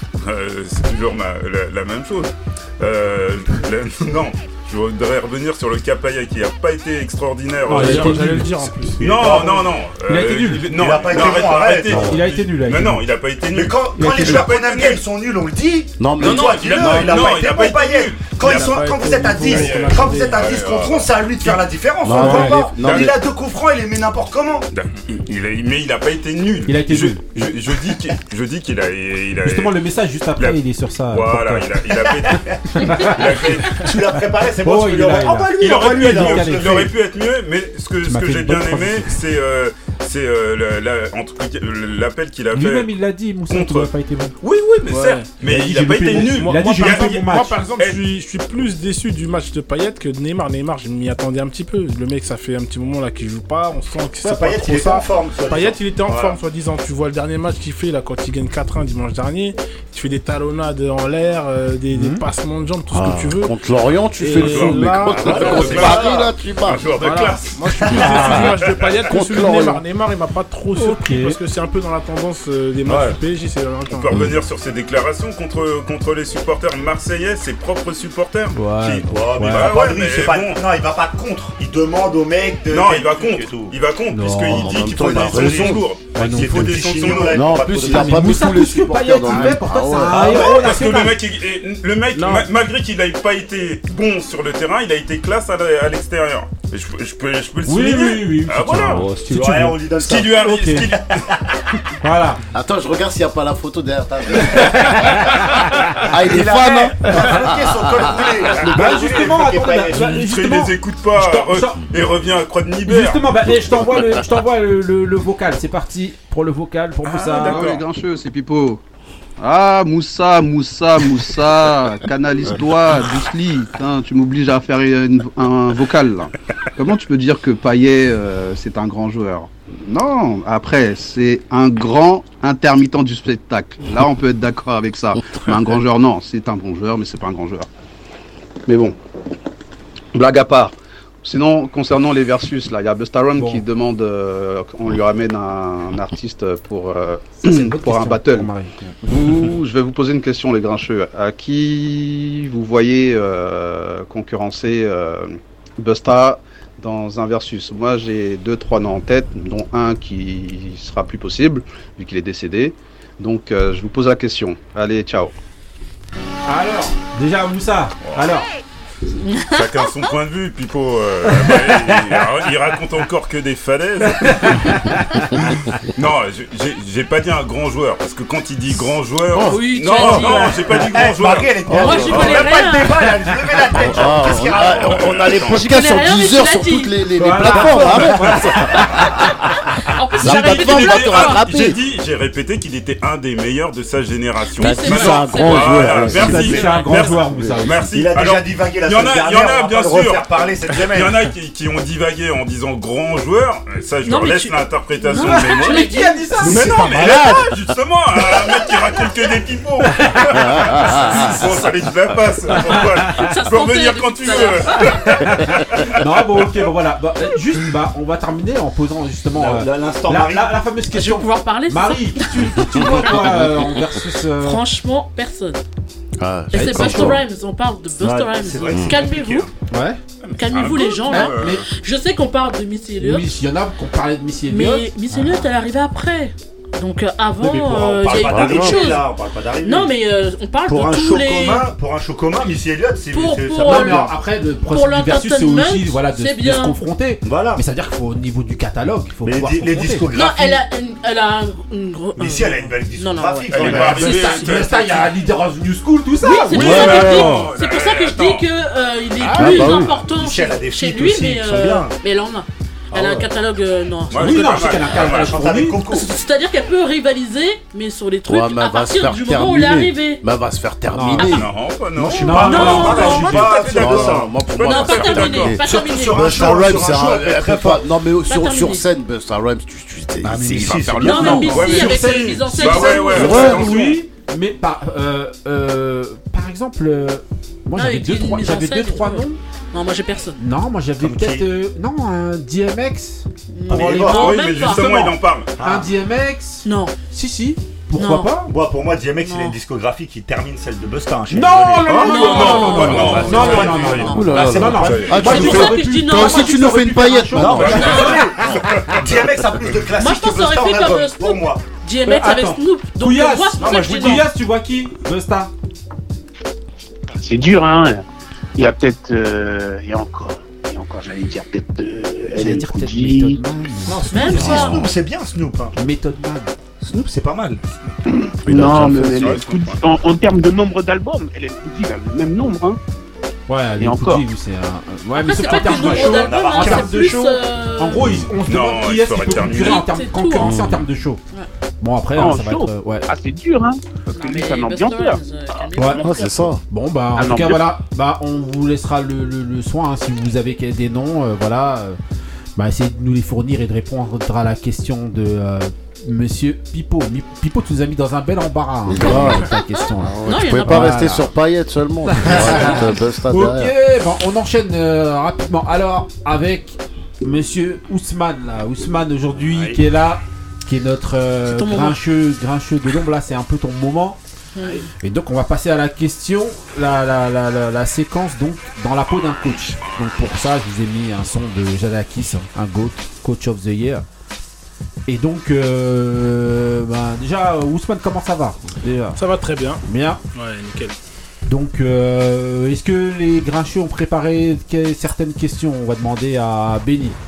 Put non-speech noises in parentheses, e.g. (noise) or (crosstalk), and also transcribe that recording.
Euh, c'est toujours la, la, même chose. Euh, (laughs) non, je voudrais revenir sur le Capaya qui n'a pas été extraordinaire. Non. Non, non. Il a été nul. Il a pas été nul. Il a été nul. Mais non, il a pas été nul. Mais quand les Japonais sont nuls, on le dit. Non, mais toi, il a pas été nul. Quand vous êtes à 10, quand vous êtes à contre 11, c'est à lui de faire la différence. Il a deux coups francs, il les met n'importe comment. Mais il a pas été nul. Il a été nul. Je dis qu'il a. Justement, le message juste après, il est sur ça. Voilà, il a pété. Tu l'as préparé, il aurait pu être mieux, mais ce que, j'ai bien aimé, c'est euh, c'est euh, l'appel qu'il a fait. Lui-même, il l'a dit, Moussa, contre... n'a pas été bon. Oui, oui, mais certes, mais il n'a pas été nul. Moi, par exemple, eh. je suis, plus déçu du match de Payet que de Neymar. Neymar, je m'y attendais un petit peu. Le mec, ça fait un petit moment là qu'il joue pas. On sent que c'est ouais, pas il ça. En forme, Payet, il était en forme, soi-disant. Tu vois le dernier match qu'il fait là quand il gagne 4-1 dimanche dernier. Tu fais des talonnades en l'air, euh, des, mhm. passements de jambes, tout ce que ah, tu veux. Contre l'Orient, tu fais le fou. Mais contre Paris, là, tu marches. Moi, je suis plus déçu du match de Payet que celui de Neymar. Neymar, il m'a pas trop surpris parce que c'est un peu dans la tendance euh, des matchs ouais. du PSG. C'est on peut revenir sur ses déclarations contre, contre les supporters marseillais, ses propres supporters. Il bah va pas. Non, il va pas contre. Il demande au mec de. Non, il va contre. Il va contre, puisqu'il dit qu'il faut des sanctions lourdes. Il faut des lourdes. Non, en plus, il a pas mis tous les ah Parce que le mec, le mec malgré qu'il n'ait pas été bon sur le terrain, il a été classe à l'extérieur. Je, peux, le. Oui, oui, oui. Ah, voilà. Si tu veux, on lui donne ce qui (laughs) voilà. Attends, je regarde s'il n'y a pas la photo derrière ta (laughs) Ah, il, il est bah, fan, hein justement, attends, bah, bah, justement, les écoute pas et euh, reviens à Croix de Nibert. Justement, bah, eh, je t'envoie le, le, le, vocal. C'est parti pour le vocal, pour vous ah, ça. D'accord, ah, les grincheux, c'est Pipo. Ah, Moussa, Moussa, Moussa, canalise-toi, Dusli. Hein, tu m'obliges à faire un vocal. Comment tu peux dire que Payet, euh, c'est un grand joueur? Non, après, c'est un grand intermittent du spectacle. Là, on peut être d'accord avec ça. Mais un grand joueur, non. C'est un bon joueur, mais c'est pas un grand joueur. Mais bon, blague à part. Sinon, concernant les versus, là, il y a Bustarum bon. qui demande euh, qu'on lui ramène un, artiste pour, euh, (clears throat) pour un battle. Vous, je vais vous poser une question, les grincheux. À qui vous voyez euh, concurrencer Busta dans un versus? Moi, j'ai deux, trois noms en tête, dont un qui sera plus possible, vu qu'il est décédé. Donc, je vous pose la question. Allez, ciao. Alors, déjà, Moussa, alors. Chacun son point de vue, Pipo. Euh, il, il, raconte encore que des falaises. non, j'ai pas dit un grand joueur, parce que quand il dit grand joueur. Non, non, j'ai pas dit grand joueur. Marquez, oh, moi, je connais ah, rien. On a les podcasts sur 10 heures sur toutes les, les, voilà. plateformes. J'ai répété, qu'il était un des meilleurs de sa génération. c'est un grand joueur. Merci. C'est un grand joueur, Merci. Il a déjà divagué la la y en a, y en a, bien sûr. Il y en a qui, ont divagué en disant grand joueur. Ça, je leur laisse l'interprétation. Mais, mais qui a dit ça Mais non, mais là, justement, un mec qui raconte que des pipeaux. (laughs) bon, je la passe. Tu peux revenir quand tu veux. (laughs) Non, bon, ok, bon, voilà. Bah, euh, juste, bah, on va terminer en posant justement euh, la, l'instant la, la, fameuse question. Pouvoir parler. Marie, tu, tu vois quoi euh, en versus. Franchement, personne. Ah, Et c'est Buster. Rhymes, on parle de Buster Rhymes. Calmez-vous, Ouais. calmez-vous les gens là. Euh, Mais Je sais qu'on parle de Missy Elliott, oui, il y en a qui ont parlé de Missy Elliott. mais Missy Elliott elle est arrivée après. Donc euh, avant, il euh, y a eu beaucoup de choses. Non, mais euh, on parle pour de un tous show les... commun, pour un show commun, Missy Elliott, c'est pour, pour ça le... après de pour du versus c'est aussi voilà de, de, se confronter. Voilà. Mais ça veut dire qu'il faut au niveau du catalogue, il faut mais pouvoir les, les discographies. Non, elle a une, elle a une elle a une belle discographie. Non, non, ouais. ça, il y a Leader of New School, tout ça. Oui, c'est pour ça que je dis que euh, il est ah, plus bah important chez lui, mais euh, mais là on a. Elle a un catalogue, euh, non. Moi, Oui, je non, connais je sais qu'elle a pas. un catalogue fourni. Coco. C'est-à-dire qu'elle peut rivaliser, mais sur les trucs Ouais, mais à elle va se partir faire du moment où elle est terminer. arrivée. Mais elle va se faire terminer. Non, pas non. Non, je suis Non, pas. non, non, non, je non, suis non, pas ça. moi pour peux moi, Non, pas terminé, d'accord. pas Surtout terminé. sur un Busta show, Rhymes, sur un c'est show, un. elle elle peut peut pas. pas- Non, mais sur, terminé. sur scène, Busta Rhymes, tu, tu, c'est- Ah, mais c'est- si, c'est bien. le Non, mais Ouais, mais Missy avec sur ses scène. mises en Bah scène. ouais, ouais, c'est- ouais. Ouais, attention. oui, mais par, euh, euh, par exemple, euh, moi Non, j'avais avec deux, une trois, mise en j'avais deux, trois tout. noms. Non, moi j'ai personne. Non, moi j'avais peut-être, qui euh, non, un DMX, Non, mais non, bon, Oui, même mais pas. justement, il en parle. un DMX. Non. Si, si. Pourquoi Non. pas Moi, pour moi, DMX, il a Non. une discographie qui termine celle de Busta. hein, je suis Non, désolé. non, non, non, non, non, non, non, non, non, non, non, non, non, non, Ouh là Là, là c'est là. non, non. Ah, Moi, tu je nous dis, fais- ça aurait pu- je dis non. Toi moi, aussi, je dis, tu ça nous aurait fais pu une faire un paillette show. maintenant. Non, je suis désolé. DMX a plus de Moi, classiques je que pense que ça aurait Busta en fait comme album, euh, Snoop. pour moi. DMX Euh, avec attends. Snoop. Donc Couillasse. pour moi, c'est Non, pour moi, ça je que vous je dis, dis non. Couillasse, tu vois qui Busta. C'est dur, hein. Il y a peut-être. euh, Il y a encore. Il y a encore, j'allais dire peut-être. euh, J'allais dire peut-être. Method Man. Non, Snoop, Même. Snoop, c'est bien Snoop. hein. Méthode Man. Snoop, c'est pas mal. Non, mais en, en termes de nombre d'albums, Ellen Pooji a le même nombre. Hein. Ouais, Et les encore. C'est un. Ouais, mais c'est qu'en pas que termes de show, en hein, termes de show, euh, En gros, ils- on se Non, demande qui il est-ce qui peut en termes- concurrencer hein. en termes de show. Bon, après, là, en ça va être. euh, Ouais. Ah, c'est dur, hein. Parce que lui, c'est un ambianceur. Ouais. Ah, c'est ça. Bon, bah, en Ah tout cas, voilà. Bah, on vous laissera le, le, le soin, hein, si vous avez des noms, euh, voilà. euh, bah, essayez de nous les fournir et de répondre à la question de euh, Monsieur Pipo. Pipo, tu nous as mis dans un bel embarras. hein, Grave. avec ta question. là. Non, Tu pouvais pas pas. rester Voilà. sur paillettes seulement. (laughs) Ok, bon, on enchaîne euh, rapidement. Alors, avec Monsieur Ousmane, là. Ousmane aujourd'hui, qui est là, qui est notre euh, grincheux, grincheux de l'ombre. Là, c'est un peu ton moment. Et donc, on va passer à la question, la, la, la, la, la séquence, donc, dans la peau d'un coach. Donc, pour ça, je vous ai mis un son de Jadakis, un GOAT, Coach of the Year. Et donc, euh, ben, déjà, Ousmane, comment ça va Déjà, Ça va très bien. bien? Ouais, nickel. Donc, euh, est-ce que les grincheux ont préparé que- certaines questions On va demander à Benny.